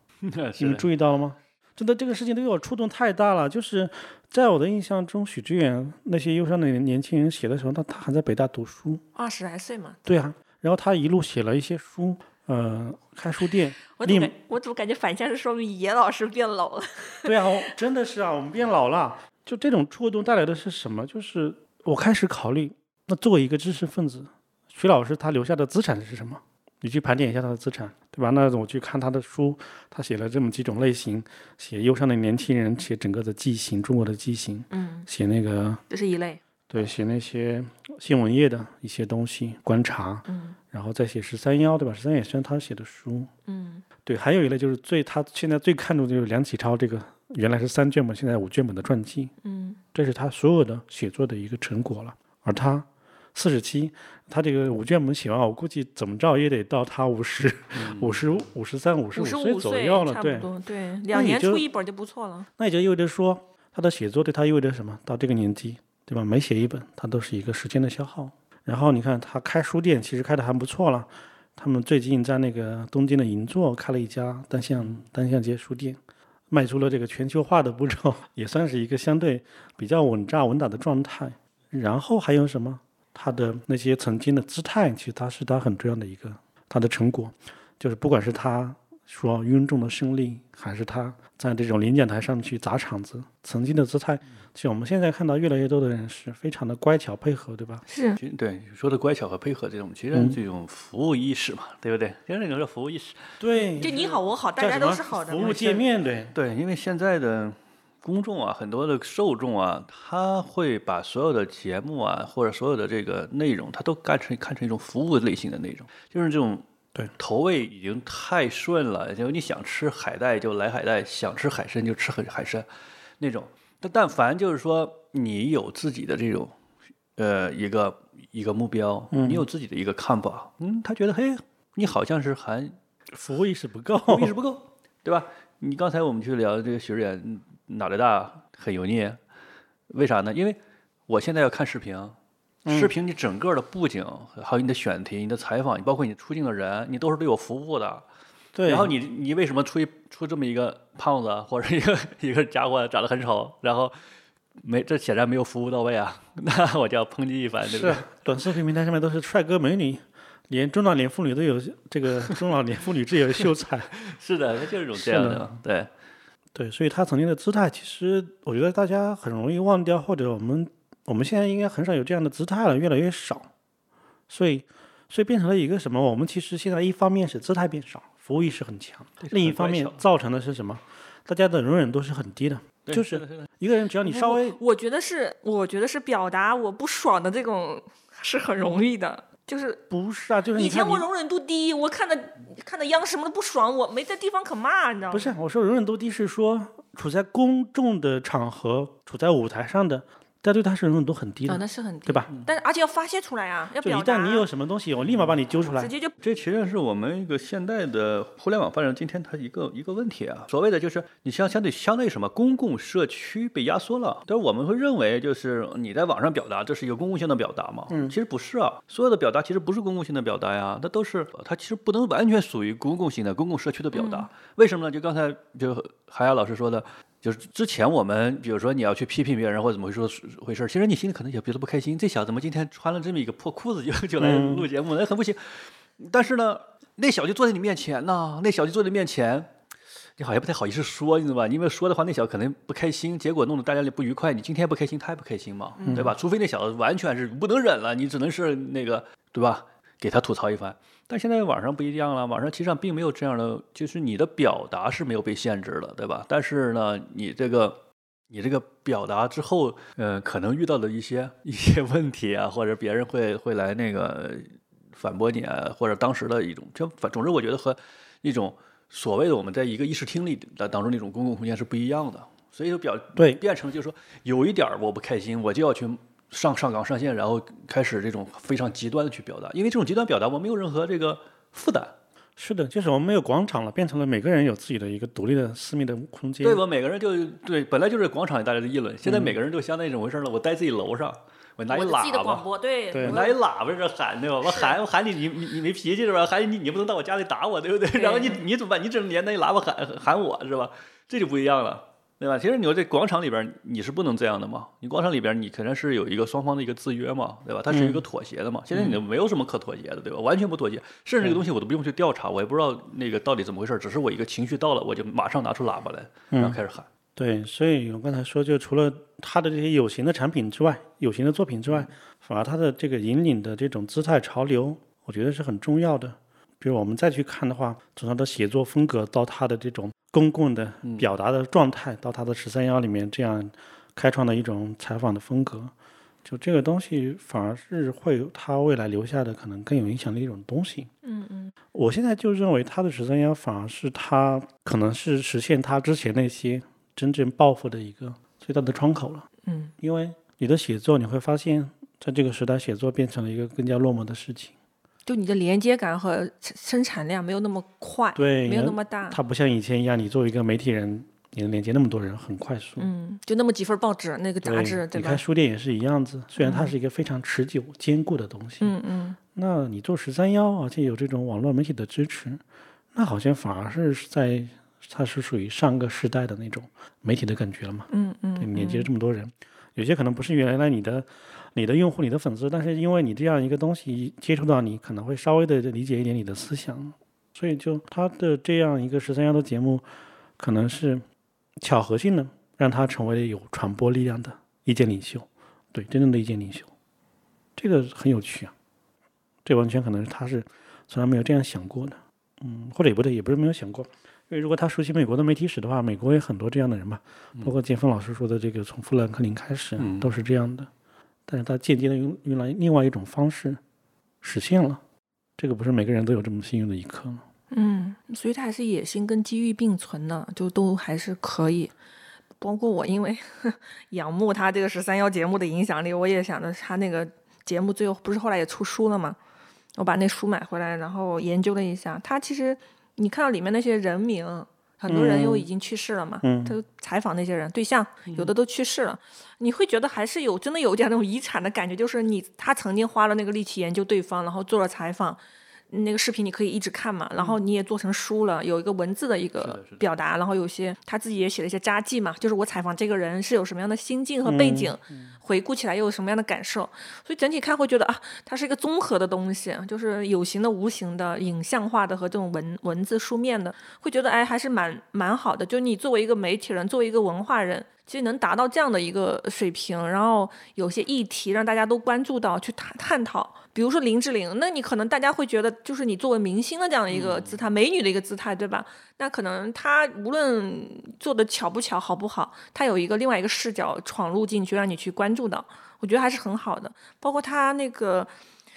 你是们的，注意到了吗？真的，这个事情对我触动太大了。就是在我的印象中，许志远那些忧伤的年年轻人写的时候，那他还在北大读书，二十来岁嘛，对啊，然后他一路写了一些书，呃，开书店，我怎另么感我怎么感觉反向是说明野老师变老了？对啊，我真的是啊，我们变老了。就这种触动带来的是什么？就是我开始考虑，那作为一个知识分子，徐老师他留下的资产是什么？你去盘点一下他的资产，对吧？那我去看他的书，他写了这么几种类型：写忧伤的年轻人，写整个的畸形，中国的畸形，嗯，写那个这是一类，对，写那些新闻业的一些东西观察，嗯然后再写十三幺，对吧？十三也算他写的书，嗯，对，还有一类就是最他现在最看重的就是梁启超这个原来是三卷本，现在五卷本的传记，嗯，这是他所有的写作的一个成果了。而他四十七，他这个五卷本写完，我估计怎么着也得到他五十、五十五十三、五十嗯五十岁五左岁右了差。对不，多，对，那两你年就出一本就不错了。那也就意味着说，他的写作对他意味着什么？到这个年纪，对吧？每写一本，他都是一个时间的消耗。然后你看，他开书店其实开的还不错了。他们最近在那个东京的银座开了一家单向单向街书店，迈出了这个全球化的步骤， 也算是一个相对比较稳扎稳打的状态。然后还有什么？他的那些曾经的姿态，其实他是他很重要的一个他的成果，就是不管是他说庸众的胜利，还是他在这种领奖台上去砸场子，曾经的姿态，其实我们现在看到越来越多的人是非常的乖巧配合，对吧？是，其实对你说的乖巧和配合这种，其实嗯这种服务意识嘛，对不对？其实你说服务意识，对就你好我好，大叫家什都么是好的。服务界面对，对，因为现在的公众啊，很多的受众啊，他会把所有的节目啊，或者所有的这个内容，他都看成看成一种服务类型的内容，就是这种。对，投喂已经太顺了，就你想吃海带就来海带，想吃海参就吃海海参，那种。但但凡就是说你有自己的这种，呃，一个一个目标，你有自己的一个看法，嗯，他觉得嘿，你好像是还 服务意识不够，意识不哦够，对吧？你刚才我们去聊这个许志远脑袋大很油腻，为啥呢？因为我现在要看视频，嗯视频你整个的布景，还有你的选题、你的采访，包括你出镜的人，你都是对我服务的。对，然后你你为什么出一出这么一个胖子或者一个一个家伙长得很丑，然后没这显然没有服务到位啊？ 那我就要抨击一番，对不是对？短视频平台上面都是帅哥美女，连中老年妇女都有这个中老年妇女这有秀才，是的，他就是有是这样的的，对。对，所以他曾经的姿态，其实我觉得大家很容易忘掉，或者我们我们现在应该很少有这样的姿态了，越来越少，所以所以变成了一个什么？我们其实现在一方面是姿态变少，服务意识很强，另一很方乖面巧造成的是什么？大家的容忍度是很低的，对就是是的是的一个人只要你稍微哎我觉得是，我觉得是表达我不爽的这种是很容易的，就是。不是啊，就是以你看前你我容忍度低，我看的看的央视什么的不爽，我没这地方可骂，你知道吗？不是，啊我说容忍度低是说处在公众的场合、处在舞台上的，大家对他是容忍度很低啊，的，那是很低对？吧？但是而且要发泄出来啊，要就一表达。旦你有什么东西，我立马把你揪出来直。接就这其实是我们一个现代的互联网发展，今天它一个一个问题啊。所谓的就是你相相对相对什么公共社区被压缩了，但是我们会认为就是你在网上表达这是一个公共性的表达嘛？嗯，其实不是啊，所有的表达其实不是公共性的表达呀，它都是呃它其实不能完全属于公共性的公共社区的表达。为什么呢？就刚才就海雅老师说的，就是之前我们，比如说你要去批评别人或者怎么回说回事儿，其实你心里可能也觉得不开心，这小子怎么今天穿了这么一个破裤子就就来录节目，那很不行。但是呢，那小子就坐在你面前呢，那小子就坐在你面前，你好像不太好意思说，你知道吧？因为说的话，那小子可能不开心，结果弄得大家也不愉快。你今天不开心，他也不开心嘛，对吧？除非那小子完全是不能忍了，你只能是那个，对吧？给他吐槽一番。但现在网上不一样了，网上其实上并没有这样的，就是你的表达是没有被限制的，对吧？但是呢，你这个你这个表达之后，呃，可能遇到的一些一些问题啊，或者别人会会来那个反驳你啊，或者当时的一种，这反总之我觉得和一种所谓的我们在一个议事厅里的当中那种公共空间是不一样的，所以就表对哎变成就是说有一点儿我不开心，我就要去上上纲上线，然后开始这种非常极端的去表达，因为这种极端表达我没有任何这个负担，是的，就是我们没有广场了，变成了每个人有自己的一个独立的私密的空间。对吧？每个人就对，本来就是广场里大家的议论，现在每个人就相当于怎么回事呢？我待自己楼上，我拿一我自己的喇广叭。播，对对我我拿一喇叭在这喊，对吧？我是喊我喊你，你你你没脾气是吧？喊你你你不能到我家里打我，对不对？对然后你你怎么办？你只能连那一喇叭喊喊我是吧？这就不一样了，对吧？其实你说这广场里边你是不能这样的嘛，你广场里边你肯定是有一个双方的一个制约嘛，对吧？它是嗯有一个妥协的嘛。现在你没有什么可妥协的，对吧？完全不妥协，甚至这个东西我都不用去调查，我也不知道那个到底怎么回事，只是我一个情绪到了，我就马上拿出喇叭来，嗯然后开始喊。对，所以我刚才说，就除了他的这些有形的产品之外，有形的作品之嗯外，反而他的这个引领的这种姿态潮流，我觉得是很重要的。比如我们再去看的话，从他的写作风格到他的这种公共的嗯表达的状态，到他的十三幺里面这样开创的一种采访的风格，就这个东西反而是会有他未来留下的可能更有影响力的一种东西。嗯嗯，我现在就认为他的十三幺反而是他可能是实现他之前那些真正抱负的一个最大的窗口了。嗯，因为你的写作，你会发现在这个时代，写作变成了一个更加落寞的事情。就你的连接感和生生产量没有那么快，对，没有那么大，它不像以前一样，你作为一个媒体人，你能连接那么多人，很快速。嗯，就那么几份报纸，那个杂志，对你吧看？书店也是一样子，虽然它是一个非常持久、坚固的东西，嗯嗯，那你做十三幺，而且有这种网络媒体的支持，那好像反而是在它是属于上个时代的那种媒体的感觉了嘛？嗯对，嗯，你连接这么多人，有些可能不是原来你的你的用户、你的粉丝，但是因为你这样一个东西接触到你，可能会稍微的理解一点你的思想，所以就他的这样一个十三幺的节目，可能是巧合性的让他成为了有传播力量的意见领袖，对，真正的意见领袖，这个很有趣啊，这完全可能是他是从来没有这样想过的，嗯，或者也不对，也不是没有想过。因为如果他熟悉美国的媒体史的话，美国也很多这样的人嘛，包括建峰老师说的这个从富兰克林开始、啊嗯都是这样的，但是他间接的用用来另外一种方式实现了，这个不是每个人都有这么幸运的一刻吗？嗯，所以它还是野心跟机遇并存的，就都还是可以。包括我，因为 仰慕他这个十三幺节目的影响力，我也想着他那个节目最后不是后来也出书了嘛，我把那书买回来，然后研究了一下，他其实你看到里面那些人名，很多人又已经去世了嘛，嗯他就采访那些人对象，有的都去世了，你会觉得还是有真的有点那种遗产的感觉，就是你他曾经花了那个力气研究对方，然后做了采访，那个视频你可以一直看嘛，然后你也做成书了，有一个文字的一嗯是个的是的表达，然后有些他自己也写了一些札记嘛，就是我采访这个人是有什么样的心境和嗯背景，回顾起来又有什么样的感受，所以整体看会觉得啊，它是一个综合的东西，就是有形的、无形的、影像化的和这种文文字书面的，会觉得哎还是蛮蛮好的。就你作为一个媒体人，作为一个文化人，其实能达到这样的一个水平，然后有些议题让大家都关注到，去探探讨。比如说林志玲，那你可能大家会觉得，就是你作为明星的这样一个姿态，美女的一个姿态，对吧？那可能她无论做的巧不巧、好不好，她有一个另外一个视角闯入进去，让你去关注到，我觉得还是很好的。包括她那个，